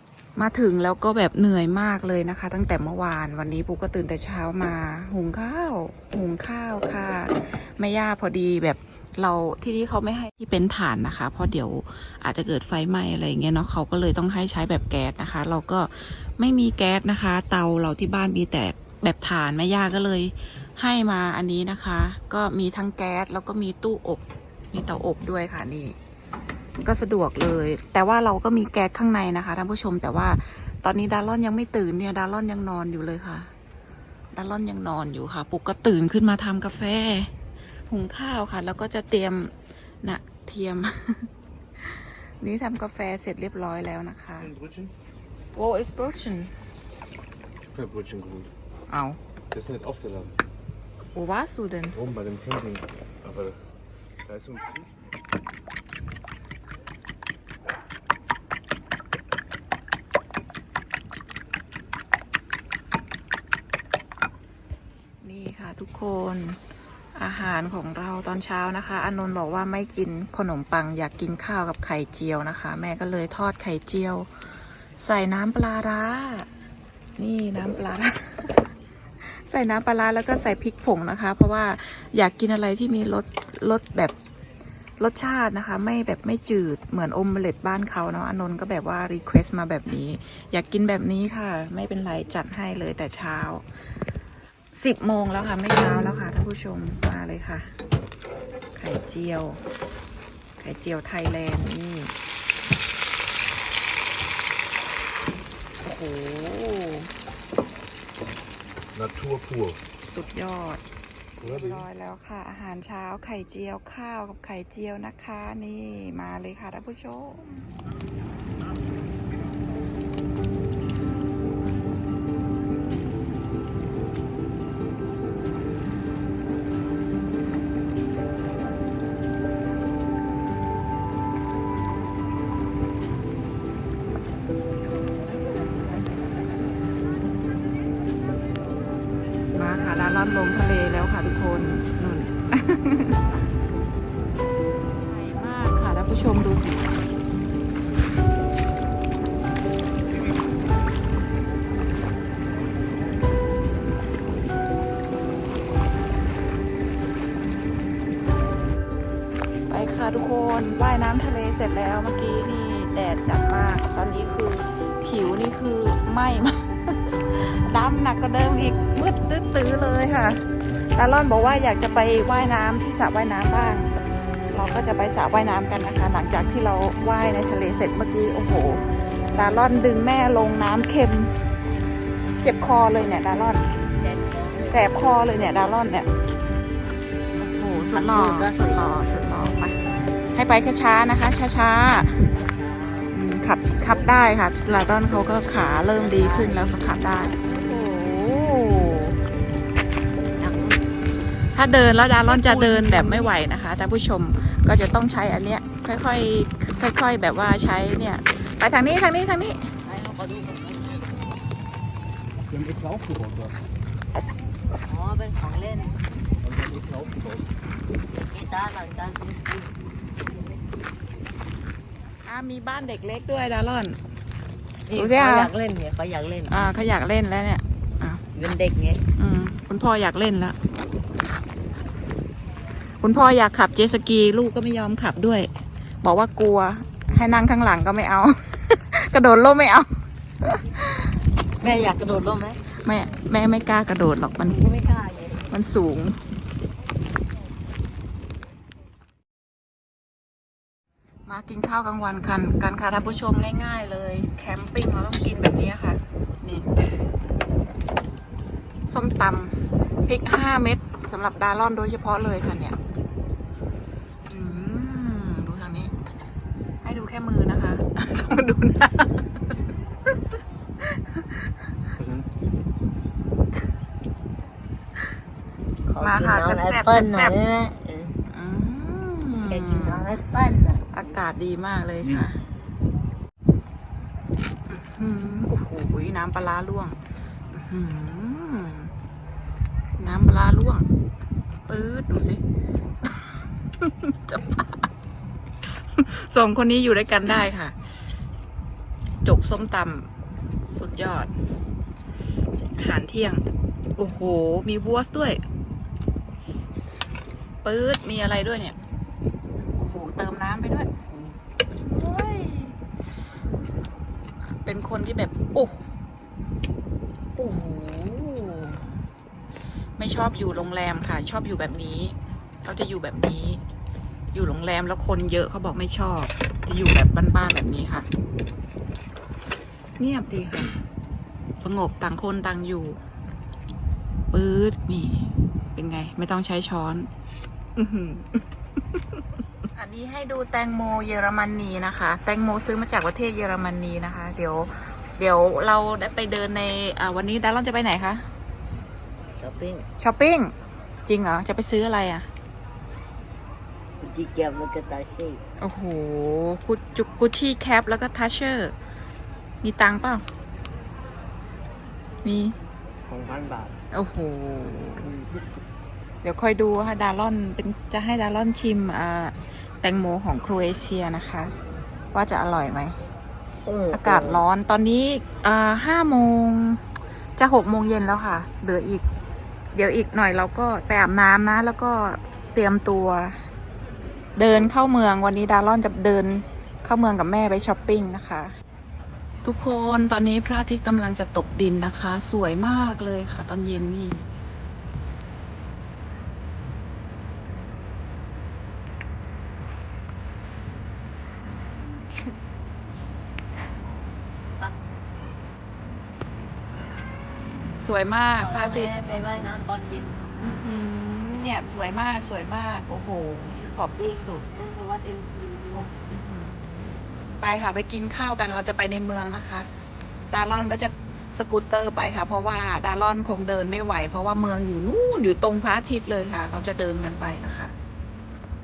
มาถึงแล้วก็แบบเหนื่อยมากเลยนะคะ ตั้งแต่เมื่อวานวันนี้ปุ๊กก็ตื่นแต่เช้ามาหุงข้าวหุงข้าวค่ะแม่ย่าพอดีแบบเราที่นี่เขาไม่ให้ที่เป็นถ่านนะคะ เพราะเดี๋ยวอาจจะเกิดไฟไหม้อะไรเงี้ยเนาะเขาก็เลยต้องให้ใช้แบบแก๊สนะคะ เราก็ไม่มีแก๊สนะคะ เตาเราที่บ้านมีแต่แบบถ่านแม่ย่าก็เลยให้มาอันนี้นะคะ ก็มีทั้งแก๊สแล้วก็มีตู้อบ มีเตาอบด้วยค่ะนี่ก็สะดวกเลย แต่ว่าเราก็มีแก๊สข้างในนะคะท่านผู้ชม แต่ว่าตอนนี้ดารอนยังไม่ตื่นเนี่ยดารอนยังนอนอยู่เลยค่ะดารอนยังนอนอยู่ค่ะปุกก็ตื่นขึ้นมาทำกาแฟหุงข้าวค่ะ แล้วก็จะเตรียมนะเทียม นี่ทำกาแฟเสร็จเรียบร้อยแล้วนะคะ Ein Brötchen? โว้ is Brötchen Kein Brötchen geholt. เอา Das ist nicht Aufsteller. โอ้ว่าสูเดน Oben bei dem Camping. Aber das, da ist so ein Tisch. นี่ค่ะทุกคน อาหารของเราตอนเช้านะคะ อานนท์บอกว่าไม่กินขนมปังอยากกินข้าวกับไข่เจียวนะคะ แม่ก็เลยทอดไข่เจียว ใส่น้ำปลาร้า นี่น้ำปลาร้า ใส่น้ำปลาร้าแล้วก็ใส่พริกผงนะคะ เพราะว่าอยากกินอะไรที่มีรสรสแบบรสชาตินะคะ ไม่แบบไม่จืดเหมือนอมเมล็ดบ้านเขาเนาะอานนท์ก็แบบว่ารีเควสต์มาแบบนี้ อยากกินแบบนี้ค่ะ ไม่เป็นไรจัดให้เลยแต่เช้าสิบโมงแล้วค่ะ ไม่เช้าแล้วค่ะท่านผู้ชมมาเลยค่ะ ไข่เจียว ไข่เจียวไทยแลนด์นี่โอ้โห Natur pur. สุดยอด Oder? เรียบร้อยแล้วค่ะ อาหารเช้าไข่เจียวข้าวกับไข่เจียวนะคะ นี่มาเลยค่ะท่านผู้ชม ร้านล่อนลงทะเลแล้วค่ะทุกคนนุ่นใหญ่มากค่ะท่านผู้ชมดูสิไปค่ะทุกคนว่ายน้ำทะเลเสร็จแล้วเมื่อกี้นี่แดดจัดมาก ตอนนี้คือผิวนี่คือไหม้มากดำหนักกว่าเดิมอีก มืดตื้อเลยค่ะดารอนบอกว่าอยากจะไปว่ายน้ำที่สระว่ายน้ำบ้าง เราก็จะไปสระว่ายน้ำกันนะคะ หลังจากที่เราว่ายในทะเลเสร็จเมื่อกี้ โอ้โหดารอนดึงแม่ลงน้ำเค็ม เจ็บคอเลยเนี่ยดารอน แสบคอเลยเนี่ยดารอนเนี่ย โอ้โหสุดหล่อสุดหล่อสุดหล่อไป ให้ไปช้าๆนะคะ ช้าๆขับขับได้ค่ะดารอนเขาก็ขาเริ่มดีขึ้นแล้วก็ขับได้ ถ้าเดินแล้วดารอนจะเดินแบบไม่ไหวนะคะท่านผู้ชมก็จะต้องใช้อันเนี้ยค่อยๆค่อย ๆ แบบว่าใช้เนี่ยไปทางนี้ทางนี้ทางนี้ Wir haben extra aufgebaut da. อ๋อเป็นของเล่น Wir haben extra aufgebaut. กีตาร์หลังจากที่ซื้ออ่ามีบ้านเด็กเล็กด้วยดารอนนี่ดูเขาสิอะอยากเล่นเนี่ยเขาอยากเล่นอ่าเขาอยากเล่นแล้วเนี่ย เป็นเด็กไงอืมคุณพ่ออยากเล่นแล้วคุณพ่ออยากขับเจตสกีลูกก็ไม่ยอมขับด้วย บอกว่ากลัว ให้นั่งข้างหลังก็ไม่เอา กระโดดร่มไม่เอา แม่อยากกระโดดร่มไหมแม่แม่ไม่กล้ากระโดดหรอกมันก็ไม่กล้าเลยมันสูง มากินข้าวกลางวันกันกันค่ะท่านผู้ชมง่าย ๆ เลย แคมปิ้งเราต้องกินแบบนี้ค่ะ นี่ ส้มตำพริกห้าเม็ดสำหรับดารอนโดยเฉพาะเลยค่ะเนี่ยอืมดูทางนี้ ให้ดูแค่มือนะคะต้องมาดูหน้าขอมากินค่ะน้ำแซ่แอบปๆเปิ้ลหน่แซ่อยบได้ไหมเอออือยากกินมน้ำแอปเปิ้ลน่ะอากาศดีมากเลยค่ะอื้อหือโอ้โห น้ำปลาร้าล่วงอื้อหือ น้ำปลาล่วง ปื๊ดดูสิ จะบ้าสองคนนี้อยู่ด้วยกันได้ค่ะ จกส้มตำสุดยอด อาหารเที่ยง โอ้โห มีวัวสด้วย ปื๊ด มีอะไรด้วยเนี่ย โอ้โห เติมน้ำไปด้วยโอ้ยเป็นคนที่แบบ โอ้โอ้โห ไม่ชอบอยู่โรงแรมค่ะ ชอบอยู่แบบนี้เขาจะอยู่แบบนี้ อยู่โรงแรมแล้วคนเยอะเขาบอกไม่ชอบ จะอยู่แบบบ้านๆแบบนี้ค่ะ เงียบดีค่ะ สงบต่างคนต่างอยู่ปื๊ดนี่ เป็นไง ไม่ต้องใช้ช้อนอันนี้ให้ดูแตงโมเยอรมนีนะคะ แตงโมซื้อมาจากประเทศเยอรมนีนะคะ เดี๋ยว เดี๋ยวเราได้ไปเดินในวันนี้ดารอนจะไปไหนคะ ช้อปปิ้งช้อปปิ้ง จริงเหรอ จะไปซื้ออะไรอะจิเกียบแล้วก็ตาชีโอ้โหกุจุกุชชี่แคปแล้วก็ทัชเชอร์ มีตังค์เปล่า มี หกพันบาทโอ้โห เดี๋ยวค่อยดูค่ะดารอนเป็นจะให้ดารอนชิมอ่าแตงโมของโครเอเชียนะคะ ว่าจะอร่อยไหม อากาศร้อนตอนนี้อ่าห้าโมงจะหกโมงเย็นแล้วค่ะ เหลืออีก เดี๋ยวอีกหน่อยเราก็ไปอาบน้ำนะ แล้วก็เตรียมตัว เดินเข้าเมืองวันนี้ดารอนจะเดินเข้าเมืองกับแม่ไปช้อปปิ้งนะคะ ทุกคนตอนนี้พระอาทิตย์กำลังจะตกดินนะคะ สวยมากเลยค่ะ ตอนเย็นนี่ สวยมากพระอาทิตย์ไปว่ายน้ำตอนเย็นอื้อหือเนี่ยสวยมากสวยมาก โอ้โห ขอบที่สุด เพราะว่าเอ็มไปค่ะ ไปกินข้าวกันเราจะไปในเมืองนะคะ ดารอนก็จะสกูตเตอร์ไปค่ะ เพราะว่าดารอนคงเดินไม่ไหว เพราะว่าเมืองอยู่นู่นอยู่ตรงพระอาทิตย์เลยค่ะ เราจะเดินกันไปนะคะ